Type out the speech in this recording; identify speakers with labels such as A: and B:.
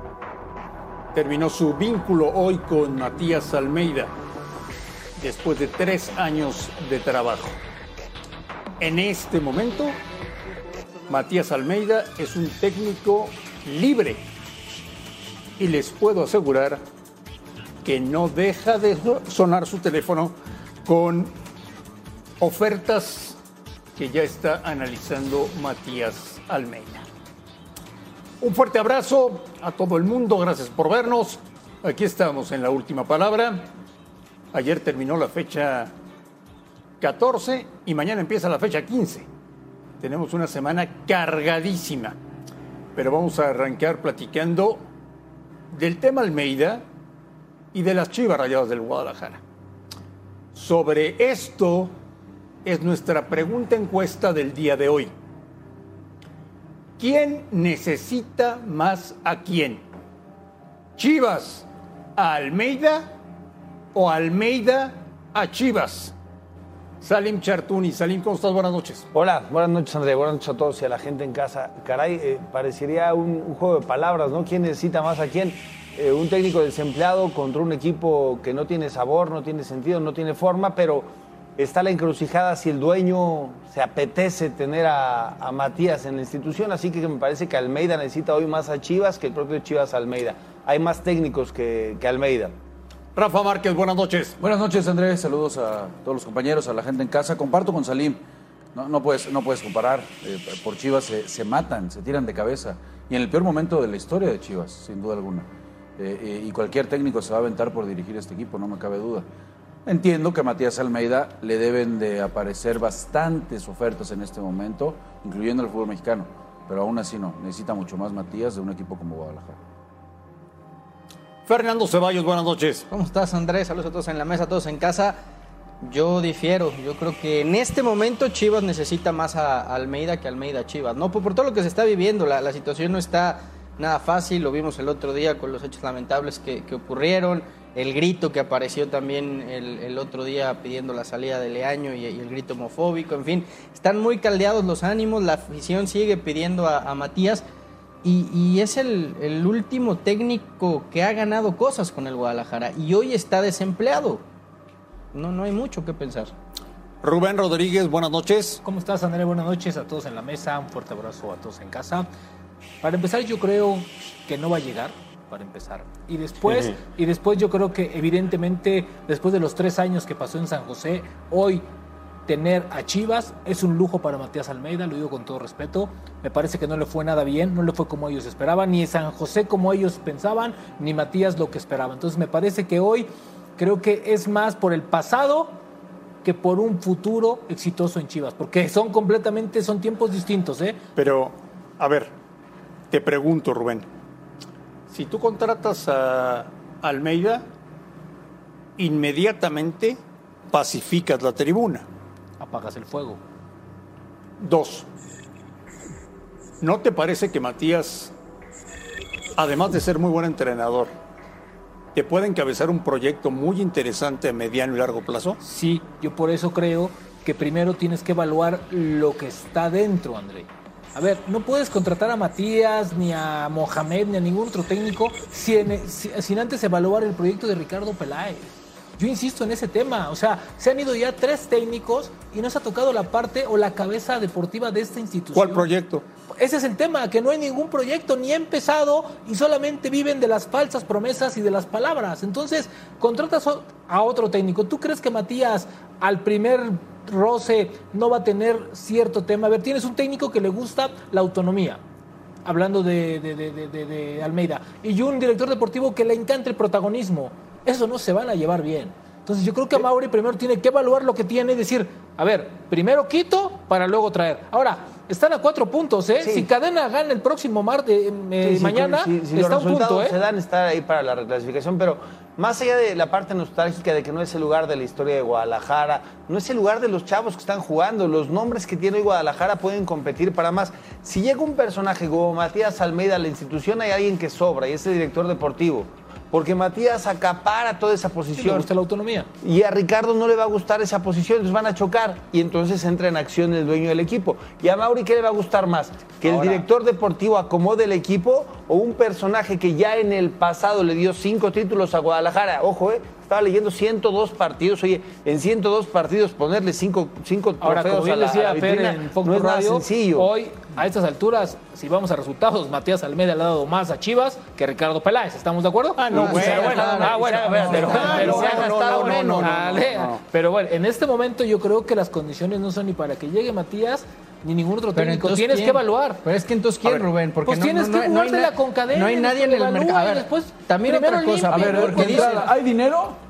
A: terminó su vínculo hoy con Matías Almeida después de tres años de trabajo. En este momento, Matías Almeida es un técnico libre y les puedo asegurar que no deja de sonar su teléfono con ofertas que ya está analizando Matías Almeida. Un fuerte abrazo a todo el mundo, gracias por vernos. Aquí estamos en la última palabra. Ayer terminó la fecha 14 y mañana empieza la fecha 15. Tenemos una semana cargadísima, pero vamos a arrancar platicando del tema Almeida y de las Chivas Rayadas del Guadalajara. Sobre esto es nuestra pregunta encuesta del día de hoy. ¿Quién necesita más a quién? ¿Chivas a Almeida o Almeida a Chivas? Salim Chartuni, Salim, ¿cómo estás? Buenas noches.
B: Hola, buenas noches André, buenas noches a todos y a la gente en casa. Caray, eh, parecería un, juego de palabras, ¿no? ¿Quién necesita más a quién? Eh, un técnico desempleado contra un equipo que no tiene sabor, no tiene sentido, no tiene forma, pero está la encrucijada si el dueño se apetece tener a, Matías en la institución, así que me parece que Almeida necesita hoy más a Chivas que el propio Chivas Almeida. Hay más técnicos que Almeida.
A: Rafa Márquez, buenas noches.
C: Buenas noches, Andrés. Saludos a todos los compañeros, a la gente en casa. Comparto con Salim. No, no puedes, no puedes comparar. Eh, por Chivas se, matan, se tiran de cabeza. Y en el peor momento de la historia de Chivas, sin duda alguna. Eh, eh, y cualquier técnico se va a aventar por dirigir este equipo, no me cabe duda. Entiendo que a Matías Almeida le deben de aparecer bastantes ofertas en este momento, incluyendo el fútbol mexicano. Pero aún así no. Necesita mucho más Matías de un equipo como Guadalajara.
A: Fernando Ceballos, buenas noches.
D: ¿Cómo estás, Andrés? Saludos a todos en la mesa, a todos en casa. Yo difiero. Yo creo que en este momento Chivas necesita más a Almeida que Almeida a Chivas. No por, por todo lo que se está viviendo. La, la situación no está nada fácil. Lo vimos el otro día con los hechos lamentables que, que ocurrieron. El grito que apareció también el, el, otro día pidiendo la salida de Leaño y, y, el grito homofóbico. En fin, están muy caldeados los ánimos. La afición sigue pidiendo a, a Matías. Y, y, es el, el, último técnico que ha ganado cosas con el Guadalajara y hoy está desempleado. No, no hay mucho que pensar.
A: Rubén Rodríguez, buenas noches.
E: ¿Cómo estás, André? Buenas noches a todos en la mesa. Un fuerte abrazo a todos en casa. Para empezar, yo creo que no va a llegar. para empezar. Y después, y después yo creo que evidentemente, después de los tres años que pasó en San José, hoy tener a Chivas es un lujo para Matías Almeida, lo digo con todo respeto. Me parece que no le fue nada bien, no le fue como ellos esperaban, ni San José como ellos pensaban, ni Matías lo que esperaba. Entonces me parece que hoy creo que es más por el pasado que por un futuro exitoso en Chivas, porque son completamente, son tiempos distintos, ¿eh?
A: Pero, a ver, te pregunto, Rubén, si tú contratas a Almeida, inmediatamente pacificas la tribuna.
E: Apagas el fuego.
A: Dos, ¿no te parece que Matías, además de ser muy buen entrenador, te puede encabezar un proyecto muy interesante a mediano y largo plazo?
E: Sí, yo por eso creo que primero tienes que evaluar lo que está dentro, André. A ver, no puedes contratar a Matías, ni a Mohamed, ni a ningún otro técnico sin, sin antes evaluar el proyecto de Ricardo Peláez. Yo insisto en ese tema, o sea, se han ido ya tres técnicos y no se ha tocado la parte o la cabeza deportiva de esta institución.
A: ¿Cuál proyecto?
E: Ese es el tema, que no hay ningún proyecto ni ha empezado y solamente viven de las falsas promesas y de las palabras. Entonces, contratas a otro técnico. ¿Tú crees que Matías al primer roce no va a tener cierto tema? A ver, tienes un técnico que le gusta la autonomía, hablando de, de, de, de Almeida, y un director deportivo que le encanta el protagonismo. Eso no se van a llevar bien. Entonces yo creo que Mauri primero tiene que evaluar lo que tiene y decir, a ver, primero quito para luego traer. Ahora, están a cuatro puntos, ¿eh?
B: Sí.
E: Si Cadena gana el próximo martes, eh,
B: Sí, sí,
E: mañana,
B: si- si los
E: está un punto, ¿eh?
B: se dan, está ahí para la reclasificación, pero más allá de la parte nostálgica de que no es el lugar de la historia de Guadalajara, no es el lugar de los chavos que están jugando, los nombres que tiene hoy Guadalajara pueden competir para más. Si llega un personaje como Matías Almeida a la institución, hay alguien que sobra y es el director deportivo. Porque Matías acapara toda esa
E: Sí, le
B: posición.
E: gusta la autonomía.
B: Y a Ricardo no le va a gustar esa posición, entonces van a chocar y entonces entra en acción el dueño del equipo. ¿Y a Mauri qué le va a gustar más? ¿Que el director deportivo acomode el equipo o un personaje que ya en el pasado le dio cinco títulos a Guadalajara? Ojo, eh, estaba leyendo 102 partidos. Oye, en 102 partidos ponerle cinco, cinco
E: Ahora,
B: trofeos
E: como bien
B: a la,
E: decía
B: a la
E: Fer
B: vitrina
E: en Fox
B: no es nada sencillo.
E: hoy, a estas alturas, si vamos a resultados, Matías Almeida le ha dado más a Chivas que Ricardo Peláez. ¿Estamos de acuerdo?
A: Ah, no, bueno,
E: pero bueno,
A: no,
E: ah,
A: no,
E: bueno,
A: no,
E: pero,
A: no,
E: pero, bueno, en este momento yo creo que las condiciones no son ni para que llegue Matías ni ningún otro
D: Pero
E: técnico.
D: entonces,
E: Tienes
D: ¿quién?
E: que evaluar.
D: Pero es que entonces, ¿quién,
A: ver,
D: Rubén? Porque
E: pues
D: no,
E: tienes
D: no,
E: que
D: no, no hay
E: jugártela
D: na-
E: con cadena,
D: No hay nadie en el mercado. A ver,
E: después
D: también otra cosa.
E: limpia,
C: A ver,
D: porque
C: ¿hay dinero?